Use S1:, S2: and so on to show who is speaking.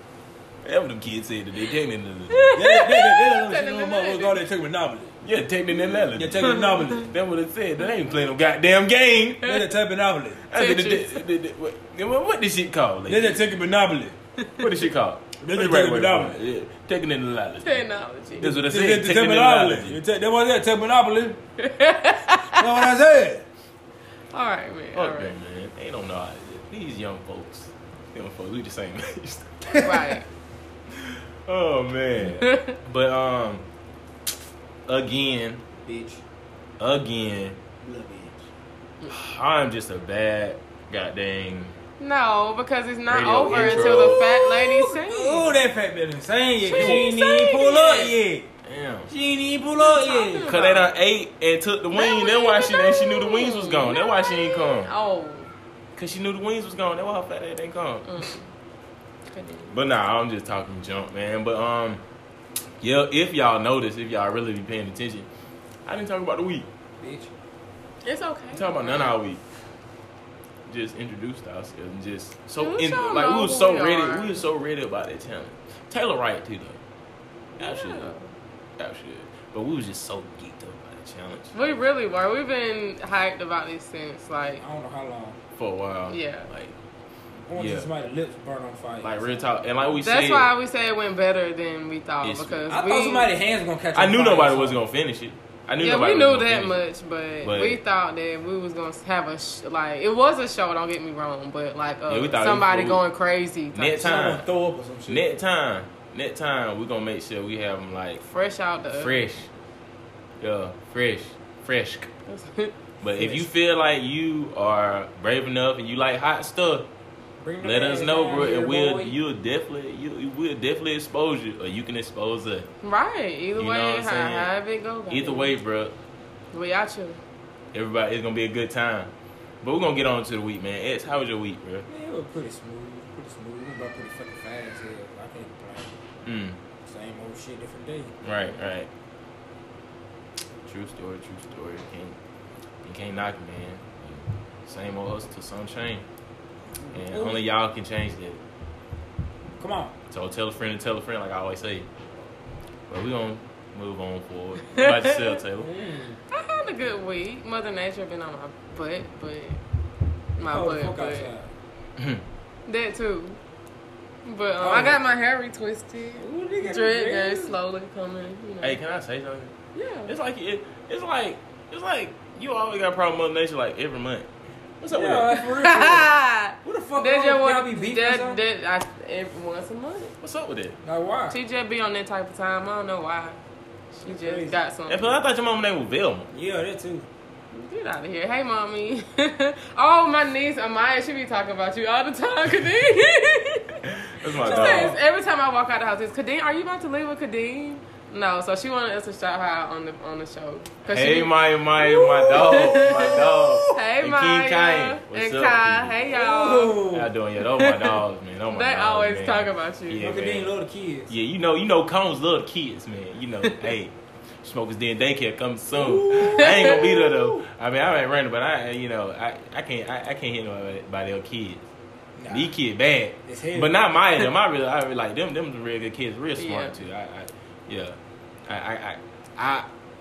S1: That's what them kids said today. Technically,
S2: They took Monopoly.
S1: yeah, technically.
S2: Yeah, take Monopoly.
S1: Hmm. That's what it said. They ain't playing no goddamn game.
S2: They done took Monopoly.
S1: I did-
S3: Tetris.
S1: did- did- did- What what this shit called?
S2: They
S1: Like?
S2: done took Monopoly.
S1: What this shit called?
S2: They
S1: What's the
S2: just took
S1: word
S2: it
S1: for
S2: down.
S1: it? Yeah, Technology.
S3: Technology.
S1: That's what I
S2: They done
S1: said.
S2: took Monopoly. They
S1: Technology.
S2: took- They was there took Monopoly. Know what I said?
S3: All right, man. All
S1: Fuck
S3: right.
S1: them, man. They don't know how to do. These young folks. Young folks, we the same age.
S3: Right.
S1: Oh man. but um again,
S2: Bitch.
S1: again,
S2: Little bitch.
S1: I'm just a bad goddamn
S3: No, because it's not
S1: Radio
S3: over
S1: intro.
S3: until the fat lady
S2: Ooh,
S3: sings.
S2: that fat bitch done sang it. 'cause She
S3: ain't
S2: ain't even
S3: sang
S2: pull
S3: it.
S2: up yet.
S1: damn.
S2: She ain't even pull up
S3: talking
S2: yet.
S1: Cause they done ate and took the wing. That's why she and she knew the wings was gone. That's why she ain't come.
S3: Oh.
S1: Cause she knew the wings was gone. That's why her fat ass ain't come.
S3: Mm. goodness.
S1: But nah, I'm just talking junk, man. But um, yeah, if y'all notice, if y'all really be paying attention, I didn't talk about the week.
S2: Bitch.
S3: It's
S1: I
S3: okay.
S1: didn't talk about none of our week. Just introduced ourselves and just so
S3: Dude,
S1: in,
S3: y'all
S1: like we
S3: know
S1: was
S3: who
S1: so
S3: we
S1: ready,
S3: are.
S1: we was so ready about that challenge. Taylor Wright too though. Absolutely, absolutely. But we was just so geeked up by the challenge
S3: We really were. We've been hyped about this since like
S2: I don't know how long.
S1: for a while.
S3: Yeah.
S1: like
S2: I want to
S1: Yeah.
S2: see somebody's lips burn on fire.
S1: like real talk. And like we
S3: that's
S1: said,
S3: why we say it went better than we thought
S1: It's-
S3: because
S2: I
S3: we
S2: thought somebody's hands were gonna catch
S1: I
S2: on
S1: knew
S2: fire.
S1: nobody was gonna finish it. I knew
S3: yeah,
S1: nobody
S3: we knew
S1: was gonna
S3: that
S1: finish it.
S3: much, but,
S1: But-
S3: we thought that we was gonna have a sh- like it was a show. Don't get me wrong, but like uh,
S1: Yeah, we thought it was
S3: somebody
S1: cool.
S3: going crazy, type
S1: Next
S3: shit.
S2: Somebody
S1: time,
S2: gonna throw up or some shit.
S1: Next time, next time, we're gonna make sure we have them like
S3: fresh out the
S1: fresh. Yeah, fresh, fresh. But if you feel like you are brave enough and you like hot stuff,
S2: Bring them
S1: let us
S2: hands
S1: know,
S2: down
S1: bro.
S2: here,
S1: And we'll
S2: boy.
S1: you'll definitely you we'll definitely expose you, or you can expose us.
S3: right. Either
S1: know
S3: way,
S1: what I'm
S3: how,
S1: saying?
S3: however it go.
S1: Either
S3: baby.
S1: way, bro,
S3: we out you.
S1: everybody, it's gonna be a good time. But we're gonna get on to the week, man. It's how was your week, bro?
S2: Yeah, it was pretty smooth. Pretty smooth. It was pretty fucking fast. Yeah, I can't complain.
S1: Mm,
S2: Same old shit, different day.
S1: right, right. True story, true story. You can't, you can't knock it, man. Same old us to some change. And
S2: Ooh.
S1: only y'all can change that.
S2: Come on.
S1: So tell a friend and tell a friend, like I always say. But we gonna move on forward. What about yourself, Taylor?
S3: I had a good week. Mother Nature been on my butt, but my
S2: Oh, the
S3: butt,
S2: fuck
S3: but
S2: outside.
S3: that too. But um,
S2: Oh.
S3: I got my hair retwisted.
S2: Ooh, they
S3: Dread
S2: got the
S3: very
S2: dreads.
S3: slowly coming. You know.
S1: Hey, can I say something?
S3: yeah.
S1: It's like it, it's like it's like you always got a problem with Mother nature like every month. What's up
S2: Yeah,
S1: with
S2: that's for real.
S3: that
S2: What the fuck?
S3: your
S2: wrong with y'all be
S3: one.
S2: beefing or
S3: That,
S2: something?
S3: that I every once a month.
S1: that? What's up with that?
S2: Like why?
S3: She just be on that type of time. I don't know why. She
S2: That's
S3: just
S2: crazy.
S3: got
S1: And
S3: something.
S1: plus, I thought your mama name was Velma.
S2: Yeah, that too.
S3: Get out of here. Hey, mommy. oh, my niece Amaya, she be talking about you all the time, Kadeem.
S1: That's my dog.
S3: She
S2: Oh.
S3: says every time I walk out the house, it's Kadeem, are you about to leave with Kadeem? No, so she wanted us to shout her out on the on the show. 'Cause
S1: Hey,
S3: she,
S1: my my my dog, my dog.
S3: hey,
S1: and King
S3: Maya,
S1: Kane. What's
S3: and
S1: up,
S3: Kai.
S1: people?
S3: Hey, y'all.
S1: How you doing? Yeah, those my dogs, man. Those my
S3: They
S1: dogs,
S3: always
S1: man.
S3: talk about you.
S1: Yeah,
S2: Uncle
S1: man.
S2: Dean love the kids.
S1: Yeah, you know, you know, cones love kids, man. You know, hey, smokers den daycare coming soon. I ain't gonna be there though. I mean, I ain't running, but I, you know, I, I can't, I, I can't hit nobody by their kids.
S2: Nah.
S1: These kids bad,
S2: It's hell.
S1: but not my them. I really, I really like them. Them real good kids, real
S3: Yeah.
S1: smart too. I, I yeah, I, I, I, I,